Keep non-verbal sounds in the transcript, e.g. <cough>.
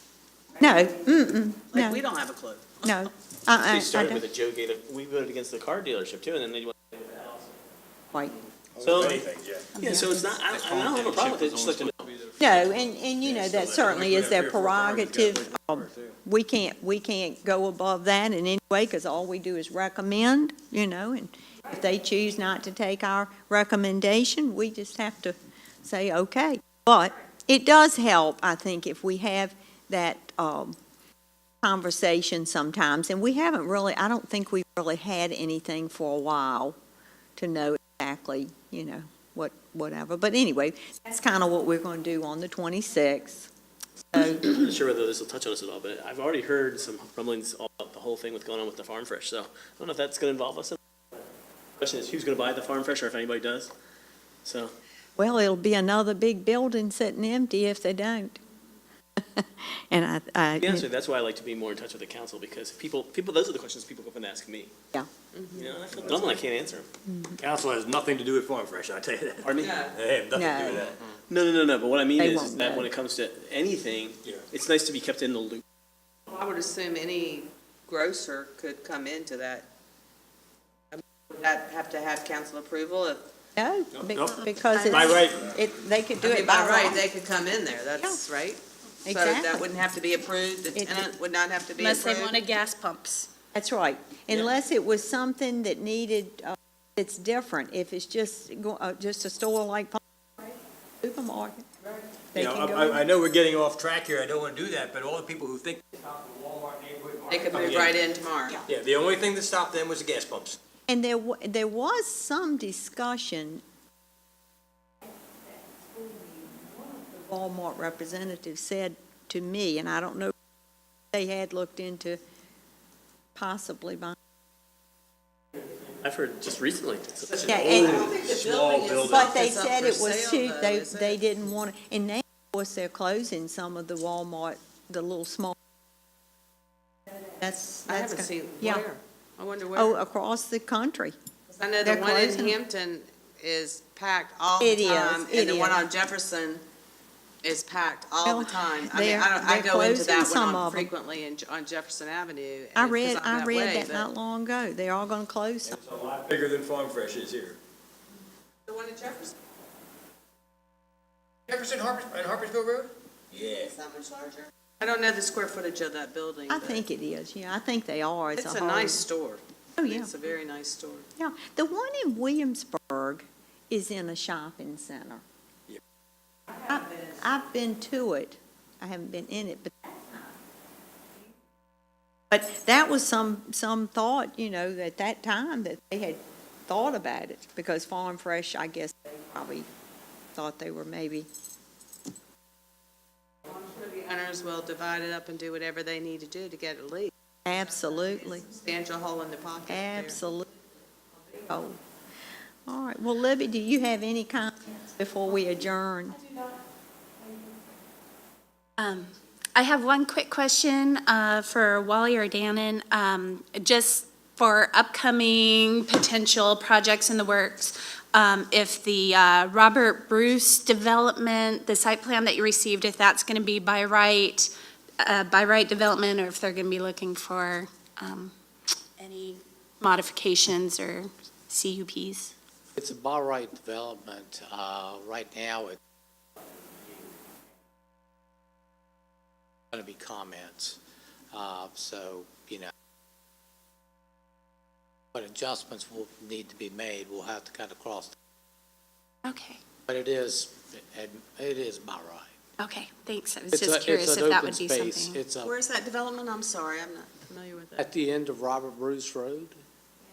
No, mm-mm, Like, no. we don't have a clue. no. I- I- They I started don't- with a Joe Gator, we voted against the car dealership too, and then they went. Right. So, Oh, Anything, yeah. yeah, so it's not, I, I don't have a problem with it, just like to know. No, and, and you know, that certainly is their prerogative. Um, We can't, we can't go above that in any way, because all we do is recommend, you know, and if they choose not to take our recommendation, we just have to say, okay. But it does help, I think, if we have that, um, conversation sometimes, and we haven't really, I don't think we've really had anything for a while to know exactly, you know, what, whatever. But anyway, that's kind of what we're going to do on the 26th. I'm not sure whether this will touch on us at all, but I've already heard some rumblings all about the whole thing with going on with the farm fresh, so I don't know if that's gonna involve us. Question is, who's gonna buy the farm fresh, or if anybody does? So, Well, it'll be another big building sitting empty if they don't. <laughs> And I, to be honest I, with you, that's why I like to be more in touch with the council, because people, people, those are the questions people go up and ask me. Yeah. You know, and I feel dumb when I can't answer them. Council has nothing to do with Farm Fresh, I tell you that. <laughs> Pardon me? They have nothing to do No. with No, no, no, no, but what I mean They is, is won't that know. when it comes to anything, Yeah. it's nice to be kept in the loop. I would assume any grocer could come into that. I mean, Would that have to have council approval? If- no, be- Nope. because that. By it's, right, it, they could do I mean, it by by right, right. they could come in there, that's right. So that Exactly. wouldn't have to be approved, the It- tenant would not have to be Unless approved. they wanted gas pumps. That's right. Unless it was something that needed, uh, it's different. If it's just, go- uh, just a store like supermarket, you they know, can I, go. I- I know we're getting off track here, I don't wanna do that, but all the people who think. They could move right in tomorrow. Oh, Yeah, the only thing that stopped them was the gas pumps. And there, wa- there was some discussion. Walmart representative said to me, and I don't know, if they had looked into possibly buying. I've heard just recently. It's such an Yeah, old- and- Small building. But they It's up said for it was sale, too, though, they, is they it? didn't want, to and now, of course, they're closing some of the Walmart, the little small. That's, I that's. haven't go- seen, yeah. where? I wonder where. Oh, across the country. I know the They're one in closing. Hampton is packed all the It is, time, it and the one is. on Jefferson is packed all Well, the time. I mean, they're- I don't, I they're go into closing that some one of on 'em. frequently in, on Jefferson Avenue. I and- 'cause read, I'm I way, read that but- not long ago. They're all gonna close some. It's a lot bigger than Farm Fresh is here. The one in Jefferson, Jefferson Harpers, and Harpersville Road? Yeah. is that much larger? I don't know the square footage of that building. I but think it is, yeah, I think they are as a It's whole. a nice store. Oh, yeah, It's a very nice store. yeah. The one in Williamsburg is in a shopping center. Yep. I- I've been to it, I haven't been in it, but. But that was some, some thought, you know, at that time that they had thought about it, because Farm Fresh, I guess, they probably thought they were maybe, I'm sure the owners will divide it up and do whatever they need to do to get it leased. absolutely, Substantial hole in the pocket there. absolutely. Oh, all right, well, Libby, do you have any comments before we adjourn? Um, I have one quick question uh, for Wally or Dannon, um, just for upcoming potential projects in the works. Um, If the uh, Robert Bruce development, the site plan that you received, if that's going to be by right, uh, by right development, or if they're going to be looking for um, any modifications or CUPs. It's a bar right development. Uh, Right now, it's going to be comments. Uh, So, you know, but adjustments will need to be made. We'll have to kind of cross. Okay, But it is, it it is by right. okay, thanks. I was It's a- just it's curious an if that open would be space. something. It's a- Where's that development? I'm sorry, I'm not familiar with that. at the end of Robert Bruce Road.